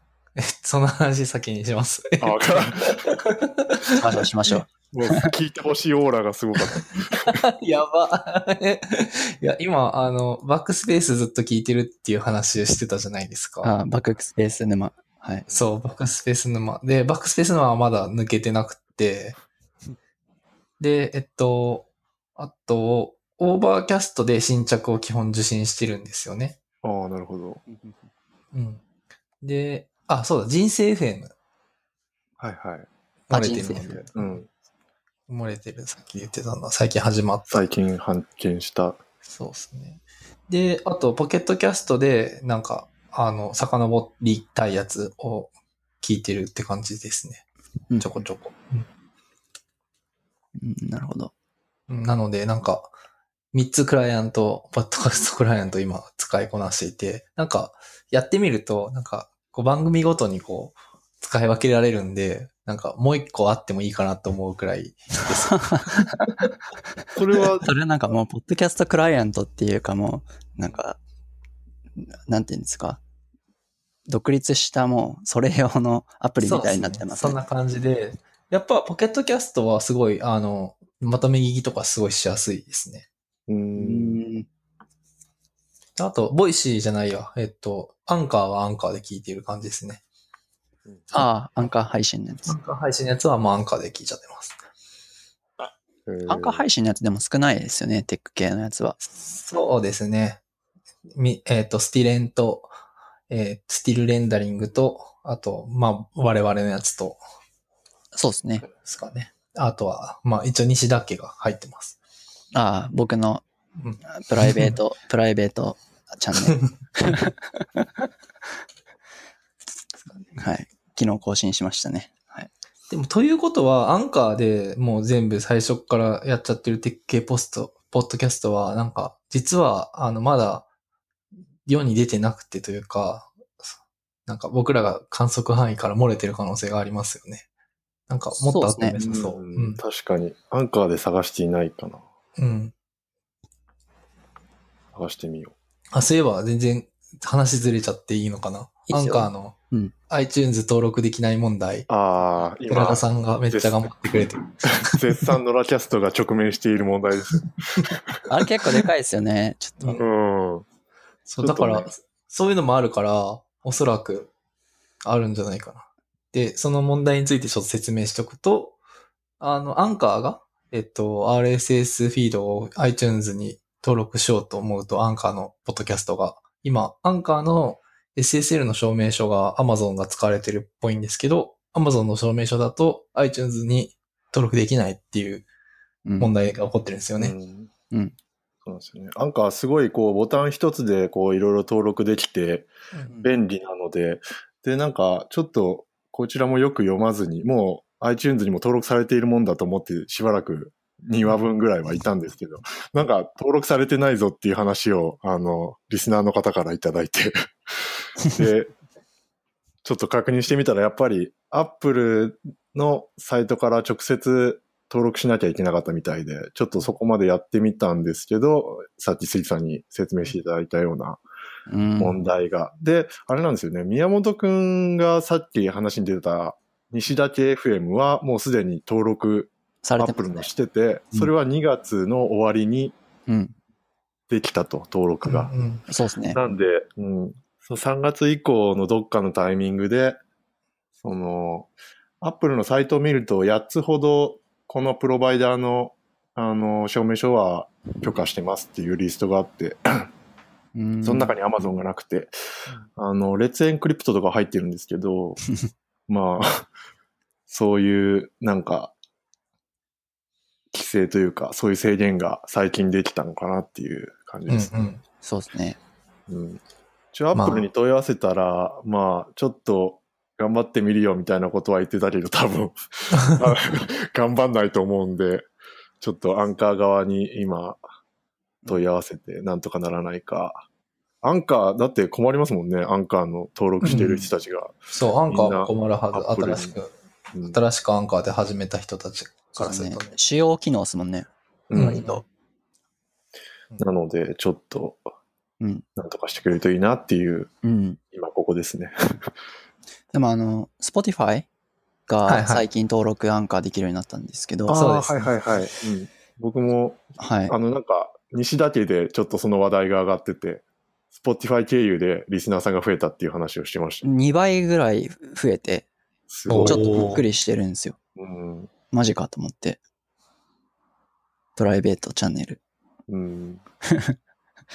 え、その話先にします。あ、わからん。あそうしましょう。もう聞いてほしいオーラがすごかった。 やば。 いや、今、あの、バックスペースずっと聞いてるっていう話をしてたじゃないですか。あバックスペース沼。はい。そう、バックスペース沼。で、バックスペース沼はまだ抜けてなくて。で、えっと、あと、オーバーキャストで新着を基本受信してるんですよね。ああ、なるほど。うん。で、あ、そうだ、人生 FM。はいはい。あ漏れてる人生 FM うん。漏れてる。さっき言ってたのは最近始まった。最近発見した。そうですね。で、あと、ポケットキャストで、なんか、あの、遡りたいやつを聞いてるって感じですね。うんちょこちょこ。うんなるほど。うんなので、なんか、3つクライアント、バッドカストクライアント今使いこなしていて、なんか、やってみると、なんか、こう番組ごとにこう、使い分けられるんで、なんか、もう一個あってもいいかなと思うくらい。それは、 それなんかもう、ポッドキャストクライアントっていうかもう、なんか、ななんていうんですか。独立したもう、それ用のアプリみたいになってますそうですねそんね。な感じで、やっぱ、ポケットキャストはすごい、あの、まとめ聞きとかすごいしやすいですね。うー。うんんあと、ボイシーじゃないや。えっと、アンカーはアンカーで聞いてる感じですね。ああ、アンカー配信のやつア。ンカー配信のやつは、まあ、アンカーで聞いちゃってます。アンカー配信のやつでも少ないですよね、テック系のやつは。そうですね。みえっ、と、スティレンと、えースティルレンダリングと、あと、まあ、我々のやつと、そうですねで。すかね。あとは、まあ、一応西田家が入ってます。ああ、僕のうんプライベー ト、プライベートチャンネル。はい。昨日更新しましたね。はい。でも、ということは、アンカーでもう全部最初からやっちゃってる鉄系ポスト、ポッドキャストは、なんか、実は、あの、まだ、世に出てなくてというか、なんか僕らが観測範囲から漏れてる可能性がありますよね。なんか、もっとあっても良さそう。んうん確かに。アンカーで探していないかな。うん。探してみよあ、そういえば全然話ずれちゃっていいのかな。いいっアすンよカーのうん iTunes 登録できない問題。う。ああ、寺今田、さんがめっちゃ頑張ってくれてる。絶賛のラキャストが直面している問題です。 あれ結構でかいですよね。ちょっと。うん。そう、ちょだっとかねら、そういうのもあるから、おそらくあるんじゃないかな。で、その問題についてちょっと説明しておくと、あの、アンカーが、えっと、RSS フィードを iTunes に登録しようと思うと、アンカーのポッドキャストが、今、アンカーの SSL の証明書が Amazon が使われてるっぽいんですけど、Amazon の証明書だと iTunes に登録できないっていううん問題が起こってるんですよね。うん。うんそうなんですよね。アンカーすごいこうボタン一つでこういろいろ登録できてうん便利なので、でなんかちょっとこちらもよく読まずに、もう iTunes にも登録されているもんだと思ってしばらく2話分ぐらいはいたんですけど、なんか登録されてないぞっていう話をあの、リスナーの方からいただいて、で、ちょっと確認してみたらやっぱり Apple のサイトから直接登録しなきゃいけなかったみたいで、ちょっとそこまでやってみたんですけど、さっき杉さんに説明していただいたようなうん問題が。で、あれなんですよね、宮本くんがさっき話に出た西田家 FM はもうすでに登録、さアれッてプルまもすしね。てて、うんそれは2月の終わりにうん。できたと、登録が。うんそうですね。なんで、うん、その3月以降のどっかのタイミングで、その、アップルのサイトを見ると8つほど、このプロバイダーの、あの、証明書は許可してますっていうリストがあって、うんその中に Amazon がなくて、あの、レッツエンクリプトとか入ってるんですけど、 まあ、そういう、なんか、規制というか、そういう制限が最近できたのかなっていう感じうんうですね。んそうですね。うん、一応アップルに問い合わせたら、まあ、ちょっと頑張ってみるよみたいなことは言ってたけど、多分、あ頑張んないと思うんで、ちょっとアンカー側に今、問い合わせて、なんとかならないか。アンカー、だって困りますもんね、アンカーの登録してる人たちが。そう、アンカーも困るはず。みん新なしく、うん新しくアンカーで始めた人たちかそうらですするねとね。。主要機能ですもんね。うん割となので、ちょっと、うん。なんとかしてくれるといいなっていう、うん。今ここですね。でもあの、Spotify はいはいが最近登録アンカーできるようになったんですけど、あはそうですはいはいはい。うん僕も、い。あの、なんか、西だけでちょっとその話題が上がってて、Spotify 経由でリスナーさんが増えたっていう話をしてました。 2倍ぐらい増えて、すちょごっい。とびっくりしてるんですよ。うん。マジかと思って。プライベートチャンネル。うん。